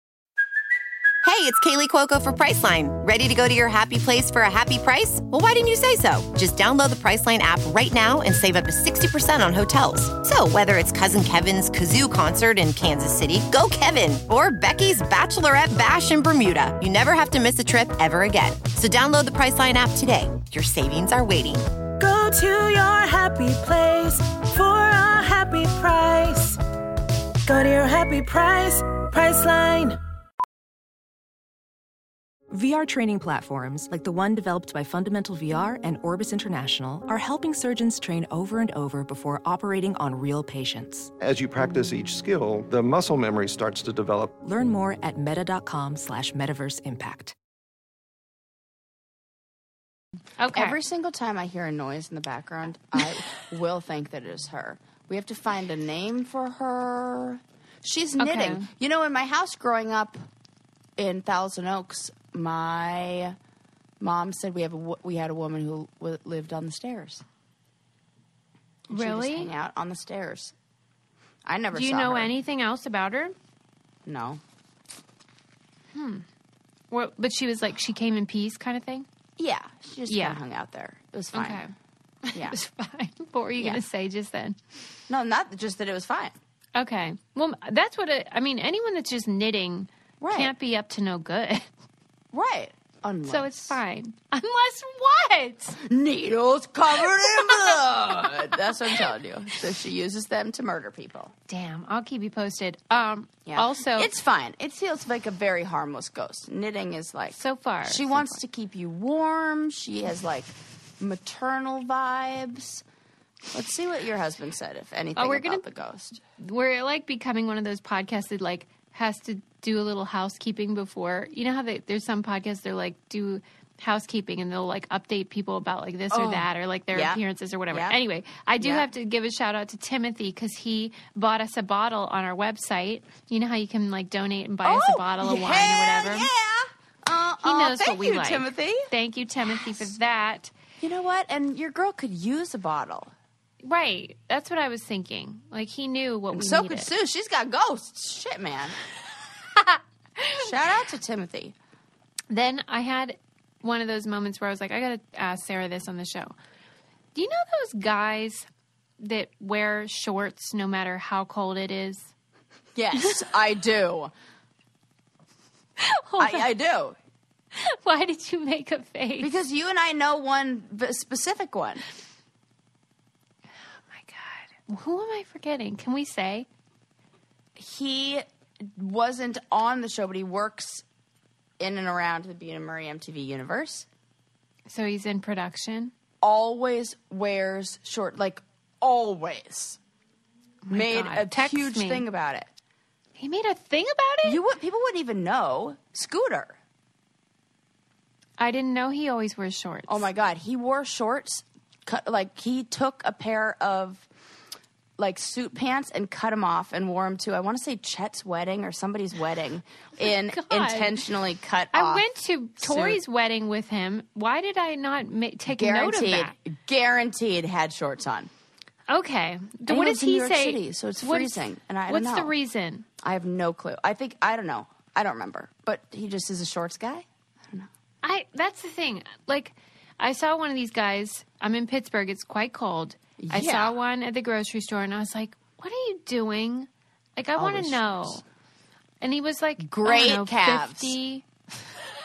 Hey, it's Kaylee Cuoco for Priceline. Ready to go to your happy place for a happy price? Well, why didn't you say so? Just download the Priceline app right now and save up to 60% on hotels. So, whether it's Cousin Kevin's Kazoo concert in Kansas City, go Kevin, or Becky's Bachelorette Bash in Bermuda, you never have to miss a trip ever again. So, download the Priceline app today. Your savings are waiting. Go to your happy place for a happy price. Go to your happy price, Priceline. VR training platforms like the one developed by Fundamental VR and Orbis International are helping surgeons train over and over before operating on real patients. As you practice each skill, the muscle memory starts to develop. Learn more at meta.com slash metaverse impact. Okay. Every single time I hear a noise in the background, I will think that it is her. We have to find a name for her. She's knitting. Okay. You know, in my house growing up in Thousand Oaks, my mom said we have a, wo- we had a woman who w- lived on the stairs. And she would just really? hang out on the stairs. I never. Do you saw know her. anything else about her? No. What, but she was like, she came in peace, kind of thing. Yeah, she just Yeah. kinda hung out there. It was fine. Okay. Yeah. It was fine. What were you Yeah. going to say just then? no, not just that it was fine. Okay. Well, that's what it, I mean. Anyone that's just knitting Right. can't be up to no good. Right. Unless So it's fine. Unless what? needles covered in blood. That's what I'm telling you. So she uses them to murder people. Damn, I'll keep you posted. Um Yeah. also it's fine. It feels like a very harmless ghost. Knitting is like So far, She so wants to keep you warm. She has like maternal vibes. Let's see what your husband said, if anything, Oh, we're about gonna- the ghost. we're like becoming one of those podcasts that like has to do a little housekeeping before. You know how they, there's some podcasts they're like do housekeeping and they'll like update people about like this or that or like their Oh. Yeah. appearances or whatever. Yeah. Anyway, I do Yeah. have to give a shout out to Timothy cuz he bought us a bottle on our website. You know how you can like donate and buy us a bottle of wine or hell whatever. Oh, Yeah. Uh, He knows thank what we you, like. Timothy. Thank you, Timothy, for that. You know what? And your girl could use a bottle. Right. That's what I was thinking. Like he knew what we So needed. could Sue. She's got ghosts. Shit, man. Shout out to Timothy. Then I had one of those moments where I was like, I got to ask Sarah this on the show. Do you know those guys that wear shorts no matter how cold it is? Yes, I do. I, I do. Why did you make a face? Because you and I know one v- specific one. oh my God. Who am I forgetting? Can we say? He wasn't on the show, but he works in and around the Buna Murray MTV universe. So he's in production. Always wears short, like always. Made God. a Text huge me. thing about it. He made a thing about it? You would, people wouldn't even know Scooter. I didn't know he always wears shorts. Oh my god, he wore shorts. Cut, like he took a pair of like suit pants and cut them off and wore them to I want to say Chet's wedding or somebody's wedding in God. intentionally cut I off. went to Tori's wedding with him. Why did I not ma- take note of guaranteed that? guaranteed had shorts on. Okay. he what lives does in he New York say? City, so it's what is- freezing, and I don't what's the know. reason? I have no clue. I think I don't know. I don't remember. But he just is a shorts guy. I that's the thing. Like I saw one of these guys. I'm in Pittsburgh. It's quite cold. I Yeah. saw one at the grocery store, and I was like, "What are you doing?" Like I want Always to know. And he was like, I Great don't know, calves. 50.